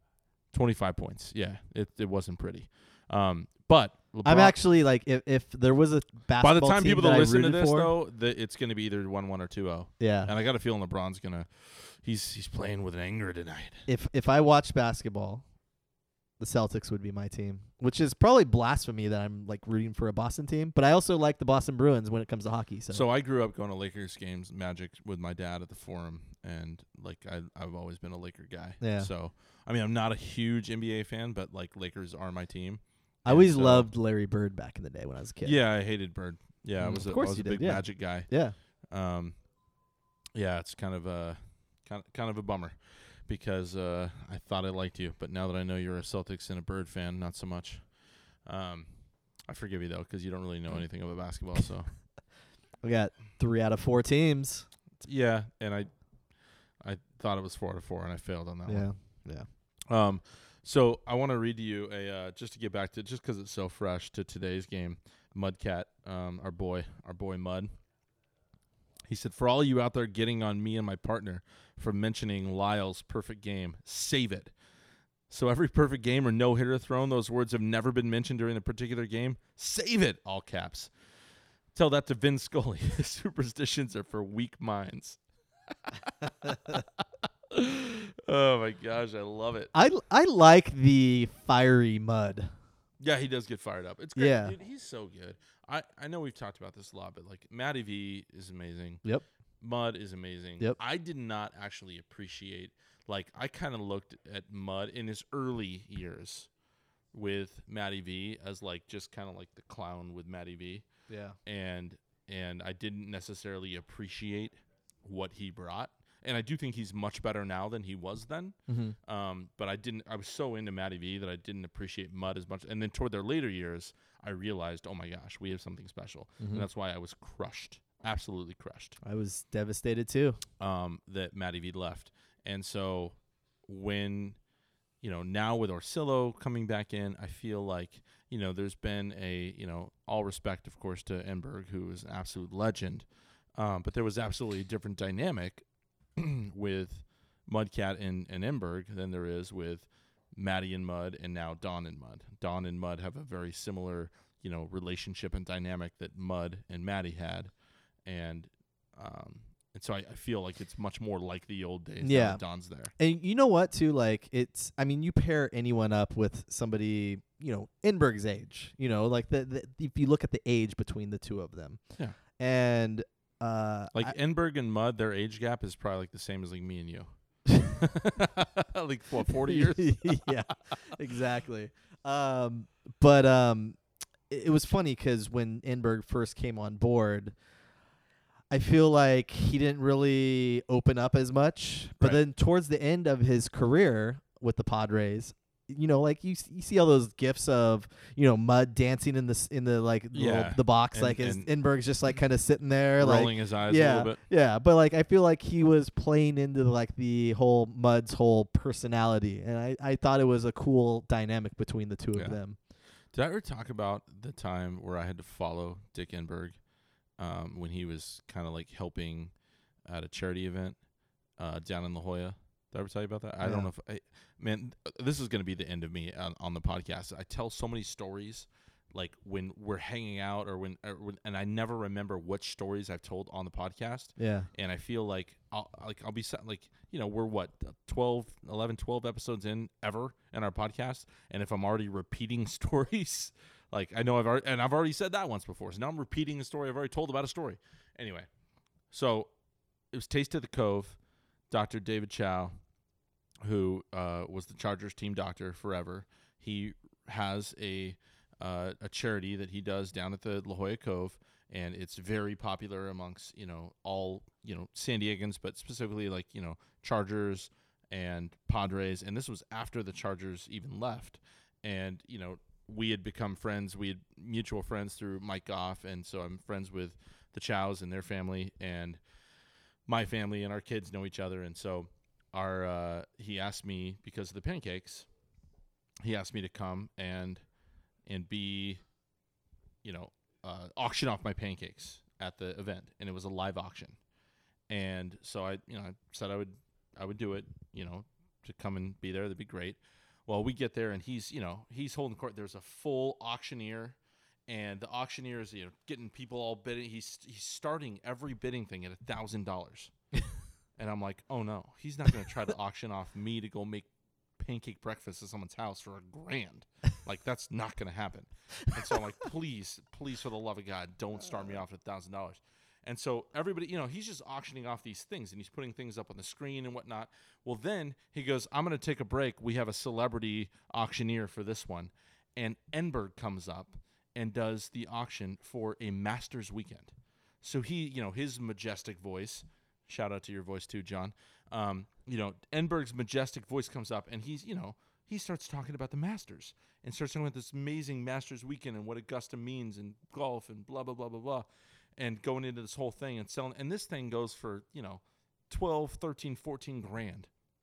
25 points. Yeah, it, it wasn't pretty. Um, but LeBron. I'm actually like if, if there was a by basketball the time team people that I listen to rooted this, for, though, the, it's going to be either 1 1 or 2 0. yeah. And I got a feeling LeBron's going to. He's he's playing with an anger tonight. If if I watched basketball, the Celtics would be my team, which is probably blasphemy that I'm like rooting for a Boston team, but I also like the Boston Bruins when it comes to hockey. So, So, I grew up going to Lakers games, Magic, with my dad at the Forum, and like I, I've always been a Laker guy. Yeah. So I mean, I'm not a huge NBA fan, but like Lakers are my team. I And always so- loved Larry Bird back in the day when I was a kid. Yeah, I hated Bird. Yeah, I Mm, was of a, I course was you a did, big yeah. Magic guy. Yeah. Um, yeah, it's kind of a kind kind of a bummer because uh, I thought I liked you, but now that I know you're a Celtics and a Bird fan, not so much. Um, I forgive you though because you don't really know anything about basketball. So We got three out of four teams. yeah, and I I thought it was four out of four, and I failed on that one. Yeah. Yeah. Um, so I want to read to you a uh, just to get back to just because it's so fresh to today's game. Mudcat, um, our boy, our boy Mud. He said, "For all you out there getting on me and my partner for mentioning Lyle's perfect game, save it. So every perfect game or no hitter thrown, those words have never been mentioned during the particular game. Save it, all caps. Tell that to Vin Scully. Superstitions are for weak minds." oh my gosh, I love it. I I like the fiery mud. Yeah, he does get fired up. It's great. Yeah. Dude, he's so good. I, I know we've talked about this a lot, but like Matty V is amazing. Yep. Mud is amazing. Yep. I did not actually appreciate like I kind of looked at Mud in his early years with Matty V as like just kind of like the clown with Matty V Yeah. and and I didn't necessarily appreciate what he brought. And I do think he's much better now than he was then. Mm-hmm. Um, but I didn't. I was so into Matty V that I didn't appreciate Mud as much. And then toward their later years, I realized, oh my gosh, we have something special, and that's why I was crushed, absolutely crushed, Mm-hmm. I was devastated too. um, that Matty V left. And so when you know now with Orsillo coming back in, I feel like you know there's been a you know all respect, of course, to Enberg, who is an absolute legend, um, but there was absolutely a different dynamic with Mudcat and, and Emberg than there is with Maddie and Mud and now Don and Mud. Don and Mud have a very similar, you know, relationship and dynamic that Mud and Maddie had. And um and so I, I feel like it's much more like the old days now Yeah. that Don's there. And you know what too? Like it's I mean you pair anyone up with somebody you know Inberg's age. You know like the, the if you look at the age between the two of them. Yeah. And uh Like I- Enberg and Mud, their age gap is probably like the same as like me and you. like what, forty years? yeah, exactly. Um, but um, it, it was funny because when Enberg first came on board, I feel like he didn't really open up as much. But Right. then towards the end of his career with the Padres, you know, like you, s- you see all those gifs of you know mud dancing in the s- in the like little- Yeah, the box, and- like as and Enberg's just like kind of sitting there, like Rolling his eyes yeah, a little bit. Yeah, but like I feel like he was playing into like the whole Mud's whole personality, and I, I thought it was a cool dynamic between the two Yeah. of them. Did I ever talk about the time where I had to follow Dick Enberg um, when he was kind of like helping at a charity event uh, down in La Jolla? Did I ever tell you about that? I don't Yeah. know if I, man, th- this is going to be the end of me on, on the podcast. I tell so many stories like when we're hanging out or when, or when, and I never remember which stories I've told on the podcast Yeah, and I feel like I'll like I'll be set, like you know we're what uh, 12 11 12 episodes in ever in our podcast and if I'm already repeating stories like I know I've already and I've already said that once before so now I'm repeating a story I've already told about a story anyway so it was Taste of the Cove Dr. David Chow who uh, was the Chargers team doctor forever he has a uh, a charity that he does down at the La Jolla Cove and it's very popular amongst you know all you know San Diegans, but specifically like you know Chargers and Padres. And this was after the Chargers even left, and you know we had become friends. We had mutual friends through Mike Goff, and so I'm friends with the Chows and their family, and my family and our kids know each other, and so our uh, he asked me because of the pancakes, he asked me to come and and be, you know, uh, auction off my pancakes at the event, and it was a live auction. And so I, you know, I said I would, I would do it, you know, to come and be there. That'd be great. Well, we get there, and he's, you know, he's holding court. There's a full auctioneer, and the auctioneer is, you know, getting people all bidding. He's he's starting every bidding thing at a thousand dollars, and I'm like, oh no, he's not going to try to auction off me to go make pancake breakfast at someone's house for a grand. Like that's not going to happen. And so I'm like, please, please, for the love of God, don't start me off at thousand dollars. And so everybody, you know, he's just auctioning off these things and he's putting things up on the screen and whatnot. Well, then he goes, I'm going to take a break. We have a celebrity auctioneer for this one. and Enberg comes up and does the auction for a Masters weekend. So he, you know, his majestic voice. Shout out to your voice too, John. Um, you know, Enberg's majestic voice comes up, and he's, you know, he starts talking about the Masters and starts talking about this amazing Masters weekend and what Augusta means and golf and blah blah blah blah blah, and going into this whole thing and selling. And this thing goes for you know, 12, 13, 14 grand.